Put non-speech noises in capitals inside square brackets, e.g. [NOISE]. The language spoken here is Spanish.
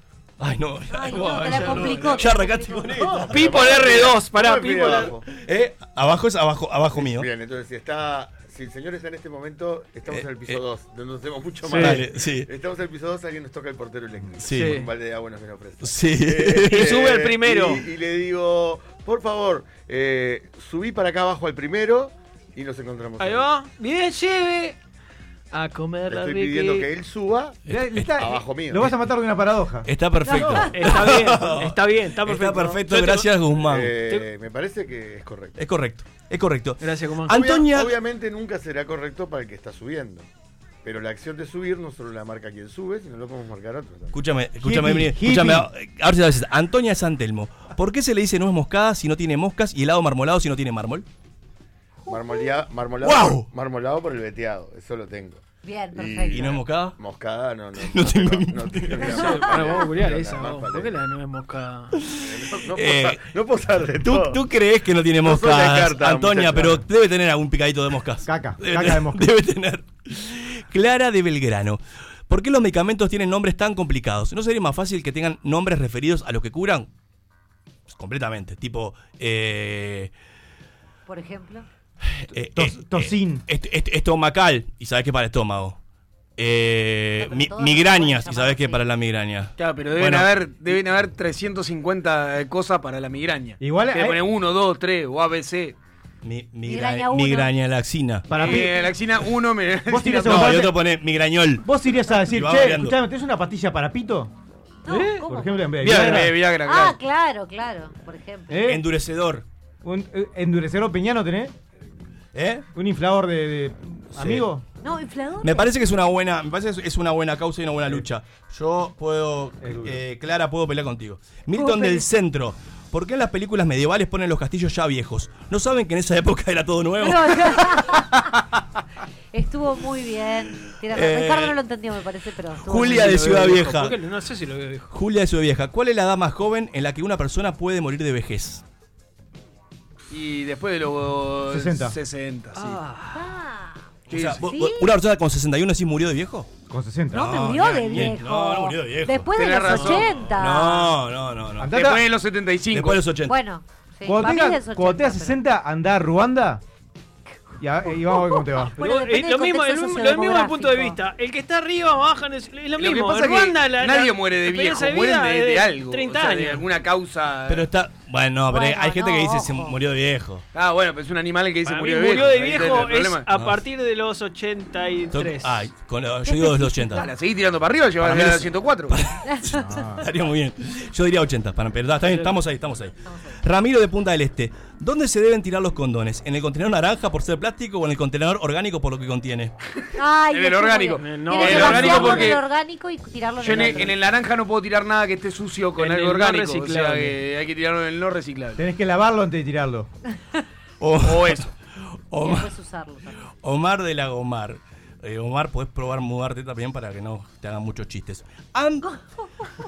Ay, no. Ay, Guau, no, te ya la no. complicó. Ya arrancaste con esto. [LAUGHS] People R2, pará, Defina People R2. abajo. Eh, abajo es abajo, abajo mío. Bien, entonces si está. Si el señor está en este momento, estamos Eh, en el eh. piso 2, donde nos tenemos mucho Sí. más. Dale, sí. Estamos en el piso 2, alguien nos toca el portero eléctrico. Sí. Un balde de agua nos viene a ofrecer. Eh, Sí. Y sube el primero. Y, y le digo, por favor, eh, subí para acá abajo al primero y nos encontramos. Ahí va. Bien, lleve. a comer Le la estoy Vicky. pidiendo que él suba. Eh, Le- le está- eh, Abajo mío. Lo vas a matar de una paradoja. Está perfecto. Está [LAUGHS] bien, está bien, está perfecto. Está perfecto, Yo te- gracias Guzmán. Eh, me parece que es correcto. Es correcto, es correcto. Gracias, Guzmán. Al- Antonia- Obvia- obviamente nunca será correcto para el que está subiendo. Pero la acción de subir no solo la marca quien sube, sino lo podemos marcar otros. también. Escúchame, escúchame, Emily, Hippie, escúchame. A a ver si sabes. Antonia Santelmo. ¿Por qué se le dice nuez moscada si no tiene moscas y helado marmolado si no tiene mármol? Marmolea- marmolado, ¡Guau! marmolado por el veteado, eso lo tengo. Bien, Y- perfecto. ¿Y no es moscada? [LAUGHS] Moscada, no, no. No tengo ni no tengo ni Eso, idea. Bueno, vamos a googlear No, esa. nada más vos. para ¿Por qué leer. la no es mosca? No Eh, puedo- No puedo saber de ¿Tú, todo. tú crees que no tiene No soy la moscas, carta, Antonia, muchacho. pero debe tener algún picadito de moscas. Caca, Debe caca tener- de moscas. Debe tener. Clara de Belgrano. ¿Por qué los medicamentos tienen nombres tan complicados? ¿No sería más fácil que tengan nombres referidos a los que curan? Pues, completamente. Tipo. Eh, Por ejemplo. eh, Tos- eh, tosin. eh, est- est- estomacal. ¿Y sabes que para el estómago? Eh, No, pero mi- todas migrañas. las ¿Y sabes que llaman para así. la migraña? Claro, pero deben, Bueno. haber, deben haber 350 cosas para la migraña. Igual Debe hay- poner 1, 2, 3 o ABC. eh, Mi- Migraña migra- uno. migraña laxina. Para mí. Eh, la axina 1 me. Vos tirás a No, Aparte- yo te pone migrañol. Vos irías a Y decir, va che, variando. escuchame, ¿tenés una pastilla para pito? ¿Eh? No, ¿cómo? Por ejemplo, en vez de Viagra, Viagra. eh, Viagra, Ah, claro. claro, claro. Por [LAUGHS] ejemplo. ¿Eh? Endurecedor. ¿Un eh, endurecedor peñano tenés? ¿Eh? ¿Un inflador de, de- amigo? No, inflador. Me parece que es una buena, me parece que es una buena causa y una buena lucha. Yo puedo, eh, Clara, puedo pelear contigo. Milton del Centro. ¿Por qué en las películas medievales ponen los castillos ya viejos? ¿No saben que en esa época era todo nuevo? No, no. Estuvo muy bien. Tiene razón. Eh, Ricardo no lo entendió, me parece, pero. estuvo Julia muy de bien. Ciudad Vieja. ¿Por qué? No sé si lo veo viejo. Julia de Ciudad Vieja. ¿Cuál es la edad más joven en la que una persona puede morir de vejez? Y después de los 60. 60, sí. Ah, Sí, O sea, sí. ¿vos- Sí. vos- ¿Una persona con 61 así murió de viejo? Con 60. no, No, murió de ni- ni- viejo. no, no murió de viejo. Después de Tenés los razón. 80. No, no, no. no. Andá- Después de los 75. Después de los 80. Bueno. sí, Cuando para mí tengas es del 80, cuando tengas pero- 60, andá a Ruanda y, a- y vamos a ver cómo [LAUGHS] te va. Pero, Bueno, depende eh, del lo mismo, el, contexto mismo- lo mismo desde el punto de sociodemográfico. vista. El que está arriba baja, en el- es lo mismo. Lo que pasa es que Ruanda, la- la- nadie muere de la viejo, experiencia mueren vida de, es de algo. 30 o sea, de años. alguna causa. Pero está. Bueno, pero Bueno, hay gente que no, dice se ojo. murió de viejo. Ah, bueno, pero es un animal el que dice Para mí murió de viejo. murió de ahí está viejo el es problema. a No. partir de los 83. Ay, con la- yo digo de los 80. Ah, la seguís tirando para arriba, llevas Para mí a es- 104. [LAUGHS] Estaría muy bien. Yo diría 80, para, pero está bien, estamos ahí, estamos ahí. Ramiro de Punta del Este. ¿Dónde se deben tirar los condones? ¿En el contenedor naranja por ser plástico o en el contenedor orgánico por lo que contiene? Ay, En el estuvo orgánico. bien. Eh, no, Tiene en que el orgánico vaciarlo en porque- el orgánico y tirarlo en Yo en el el, otro. en el naranja no puedo tirar nada que esté sucio con En algo el no orgánico. o sea, reciclable. que hay que tirarlo en el no reciclable. Tenés que lavarlo antes de tirarlo. O, [LAUGHS] O eso. Y Omar, después usarlo. también. Omar de la Gomar. Eh, Omar, podés probar mudarte también para que no te hagan muchos chistes. Han-